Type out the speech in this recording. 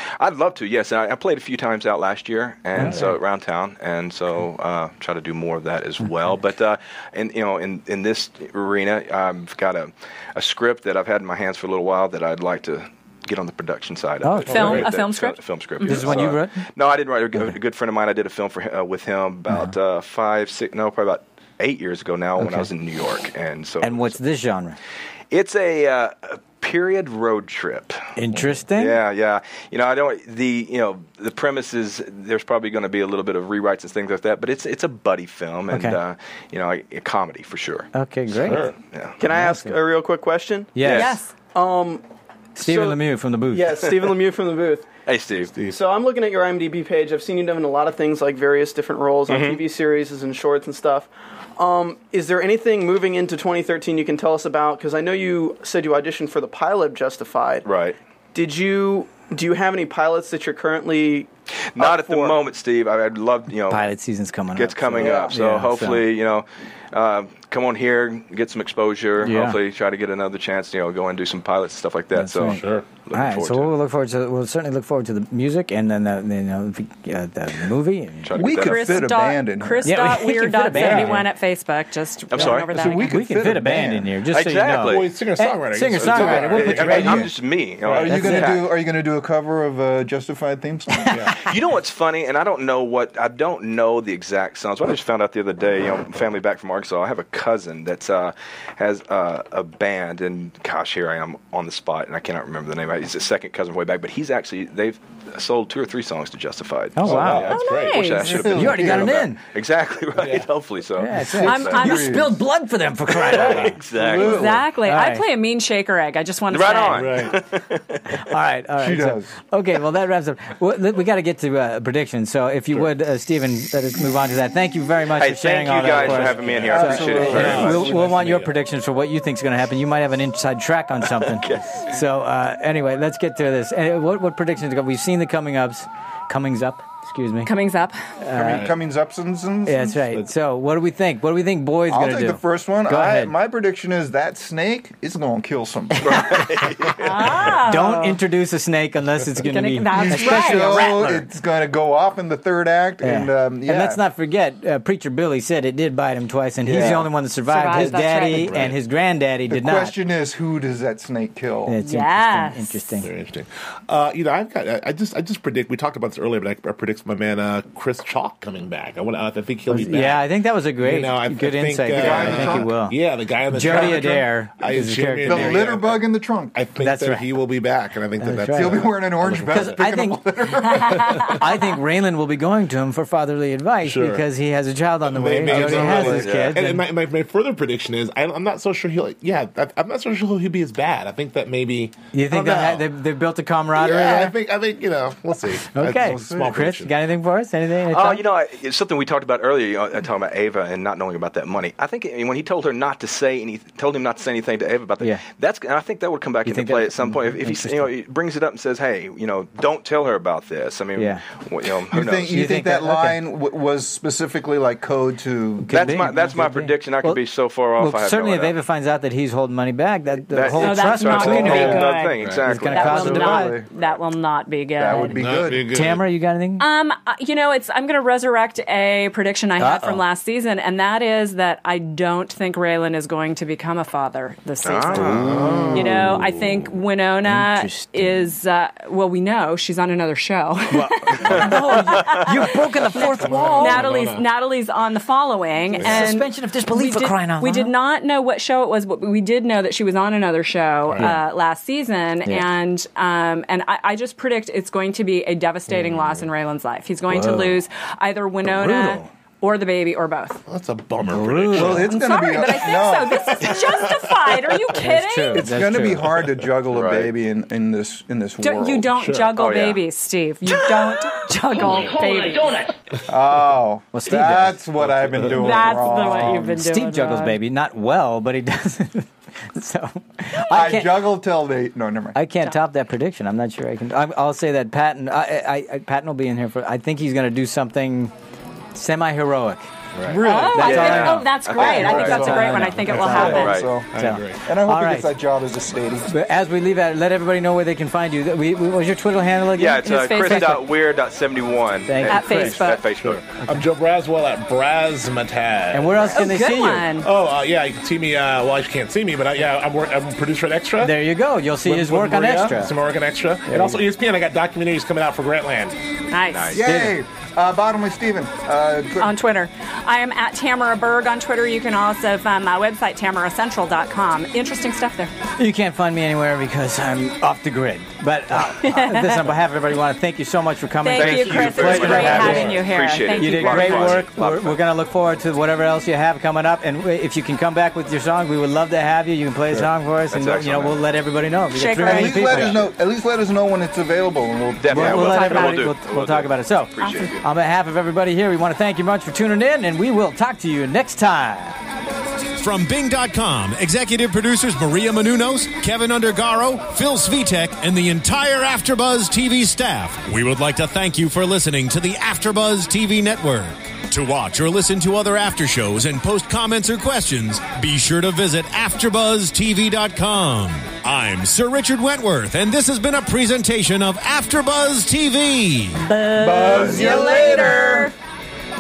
I'd love to. Yes, and I, I played a few times out last year, and so around town, and so uh, try to do more of that as well. But uh, in you know, in in this arena, I've got a a script that I've had in my hands for a little while that I'd like to. Get on the production side. Oh, of it. Film- Right, a that- film so- script? A film script. This is one you So- wrote? Uh-huh. No, I didn't write. it. A good, a good friend of mine. I did a film for, uh, with him about uh, five, six, no, probably about eight years ago now when I was in New York, and so. and what's this genre? It's a, uh, a period road trip. Interesting. Yeah, yeah. You know, I don't. The you know the premise is there's probably going to be a little bit of rewrites and things like that, but it's it's a buddy film and Okay. uh, you know a, a comedy for sure. Okay, great. Yeah. Can I ask a real quick question? Yes. Yes. Stephen So- Lemieux from the booth. Yeah, Stephen Lemieux from the booth. Hey, Steve. So I'm looking at your IMDb page. I've seen you doing a lot of things like various different roles Mm-hmm. on TV series and shorts and stuff. Um, is there anything moving into 2013 you can tell us about? Because I know you said you auditioned for the pilot of Justified. Right. Did you? Do you have any pilots that you're currently? Not up at the for? moment, Steve. I, I'd love you know. Pilot season's coming up. It's coming so- up, so yeah, hopefully you know. Uh, come on here, get some exposure. Yeah. Hopefully, try to get another chance. You know, go and do some pilots stuff like that. That's so, right. Sure. Looking All right, forward so to it. we'll look forward to. We'll certainly look forward to the music and then the, you know, the, uh, the movie. Try to We get that- could Chris fit a dot, band in here. Chris Yeah, dot we can Weir fit a dot band in 71 here. at Facebook. Just going sorry? over So that we again. could we can fit a band in here, just Exactly. so Well, you know. he's singer-songwriter. Hey, singer-songwriter, we'll put I you mean, right I'm here. just me. you know, Are you that's going to it. do? Are you going to do a cover of a Justified theme song? You know what's funny, and I don't know what I don't know the exact songs. But I just found out the other day. You know, family back from Arkansas. I have a cousin that's uh, has uh, a band, and gosh, here I am on the spot, and I cannot remember the name. He's a second cousin way back, but he's actually they've sold two or three songs to Justified. Oh, wow. yeah, That's Oh, great. nice. I should have been You already got thinking it about in. that. Exactly right. Hopefully so. Yeah, that's it. I'm, you I'm, spilled blood for them for crying out loud. Exactly. exactly. All I right. play a mean shaker egg. I just want to Right say. on. Right. All right, all right. She so- does. Okay, well that wraps up. Well, let- we got to get to uh, predictions. So if you would, uh, Stephen, let us move on to that. Thank you very much Hey, for sharing thank you all that. guys with for us. having me in here. I appreciate it Yeah, very much. We'll, we'll want your predictions for what you think is going to happen. You might have an inside track on something. So uh, anyway, let's get to this. Uh, what what predictions? We've seen the coming ups, comings up. Excuse me. Coming's up. Coming, Cummings Upsons. yeah, that's right. So what do we think? What do we think Boy's I'll going to take do? the first one. Go I, ahead. My prediction is that snake is going to kill somebody. Don't introduce a snake unless it's going to Oh. Gonna- be. that's especially right. a so rattler. it's going to go off in the third act, Yeah. and um, yeah. let's not forget, uh, Preacher Billy said it did bite him twice, and he's Yeah. the only one that survived. Survived, his that's daddy right. and his granddaddy The did question is, who does that snake kill? not. It's Yes. interesting. interesting. Very interesting. Uh, you know, I've got. I, I just, I just predict. We talked about this earlier, but I, I predict my man uh, Chris Chalk coming back. I want. I think he'll be back. Yeah, I think that was a great, You know, I- I good think, insight. uh, there. The guy I in think he trunk. will. Yeah, the guy in the Jody trunk. Adair I, is his Jody character. the Adair, litter yeah. bug in the trunk. uh, I think That's that right. he will be back, and I think that That's that's. right. He'll be uh, wearing an orange Because vest. I picking think, up litter. I think Raylan will be going to him for fatherly advice Sure. because he has a child on the way. Maybe Jody it's has really- his kids. And, and my, my, my further prediction is, I, I'm not so sure he'll. Yeah, I, I'm not so sure he'll be as bad. I think that maybe. you I don't think they'll ha- know. they they built a camaraderie? Yeah, I there? think I think you know. We'll see. Okay, That's a small Chris, prediction. you got anything for us? Anything? Any Oh, thought? you know, I- it's something we talked about earlier, you know, uh, talking about Ava and not knowing about that money. I think when he told her not to say any, told him not to say anything to Ava about that. Yeah. That's, and I think that would come back You into think play that- at some point. If, if he, s- you know, he brings it up and says, "Hey, you know, don't tell her about this." I mean, Yeah. well, you know, who You knows? think, you You think think that, that- okay. line w- was specifically like code to Could that's be. my that's my Could be. prediction. I could Well- be so far off. I Well, have certainly, no if idea. Ava finds out that he's holding money back, that the That- whole No, that's trust so it's not a going to whole be other good. thing. Exactly. gonna That cause will a not. delay. That will not be good. that would be good. Tamara, you got anything? Um, uh, you know, it's I'm going to resurrect a prediction I had Uh-oh. from last season, and that is that I don't think Raylan is going to become a father this season. You know, I think Winona Interesting. is. Uh, well, we know she's on another show. You've broken the fourth wall. Natalie's Natalie's on the following and Suspension of disbelief we for did, crying out We loud. did not know what show it was, but we did know that she was on another show uh, last season, Yeah. and um, and I, I just predict it's going to be a devastating loss in Raylan's life. He's going to lose either Winona. Brutal. or the baby or both. That's a bummer prediction. Well, it's I'm going to sorry, be. but I think no, so. This is justified. Are you kidding? That's true. It's That's going to true. be hard to juggle a Right. baby in, in this in this Don't- world. you don't juggle Oh, yeah. babies, Steve. You don't juggle babies. Oh, Well, Steve that's what I've been doing. That's the wrong. what you've been doing. Steve juggles uh, wrong. baby, not well, but he does. so I I can't. juggle till they. No, never mind. I can't top that prediction. I'm not sure I can. I, I'll say that Patton. I, I, I, Patton will be in here for. I think he's going to do something semi-heroic. really? Oh, That's all I I think, know. oh, that's great. I think that's a great one. I think it will happen. Right. So, I agree. and I hope All he right. gets that job as a stadium. But as we leave out, let everybody know where they can find you. We, we, what was your Twitter handle again? Yeah, it's uh, His Facebook. chris.weird.71. Thank at you. At Face- Facebook. At Facebook. I'm Joe Braswell at Brasmatad. and where else can Oh, they good see one. you? Oh, uh, yeah, you can see me. Uh, well, you can't see me, but I, yeah, I'm, work, I'm a producer at Extra. There you go. You'll see With- his with work on Maria, Extra. Some work on Extra. and also E ESPN, I got documentaries coming out for Grantland. Nice. Yay! Uh, bottom with Steven. Uh, Twitter. On Twitter. I am at Tamara Berg on Twitter. You can also find my website, tamaracentral.com. Interesting stuff there. You can't find me anywhere because I'm off the grid. But uh, this, on behalf of everybody, I want to thank you so much for coming. Thank, Thank you, you Chris. It very was much. great Appreciate having it. you here. Appreciate it. Thank You you. did Lot of great fun. work. Lot of We're, fun. we're going to look forward to whatever else you have coming up. And if you can come back with your song, we would love to have you. You can play a song for us, That's and we'll- you know excellent. we'll let everybody know. We got Shake three her at many least million let people. us know. At least let us know when it's available, and we'll Definitely. We'll, Yeah, we'll we'll let talk everybody. about it. We'll, We'll we'll, do. We'll talk do. about it. So, Appreciate you. on behalf of everybody here, we want to thank you much for tuning in, and we will talk to you next time. From Bing.com, executive producers Maria Manunos, Kevin Undergaro, Phil Svitek, and the entire Afterbuzz TV staff. We would like to thank you for listening to the Afterbuzz TV network. To watch or listen to other after shows and post comments or questions, be sure to visit AfterbuzzTV.com. I'm Sir Richard Wentworth, and this has been a presentation of Afterbuzz TV. See you later.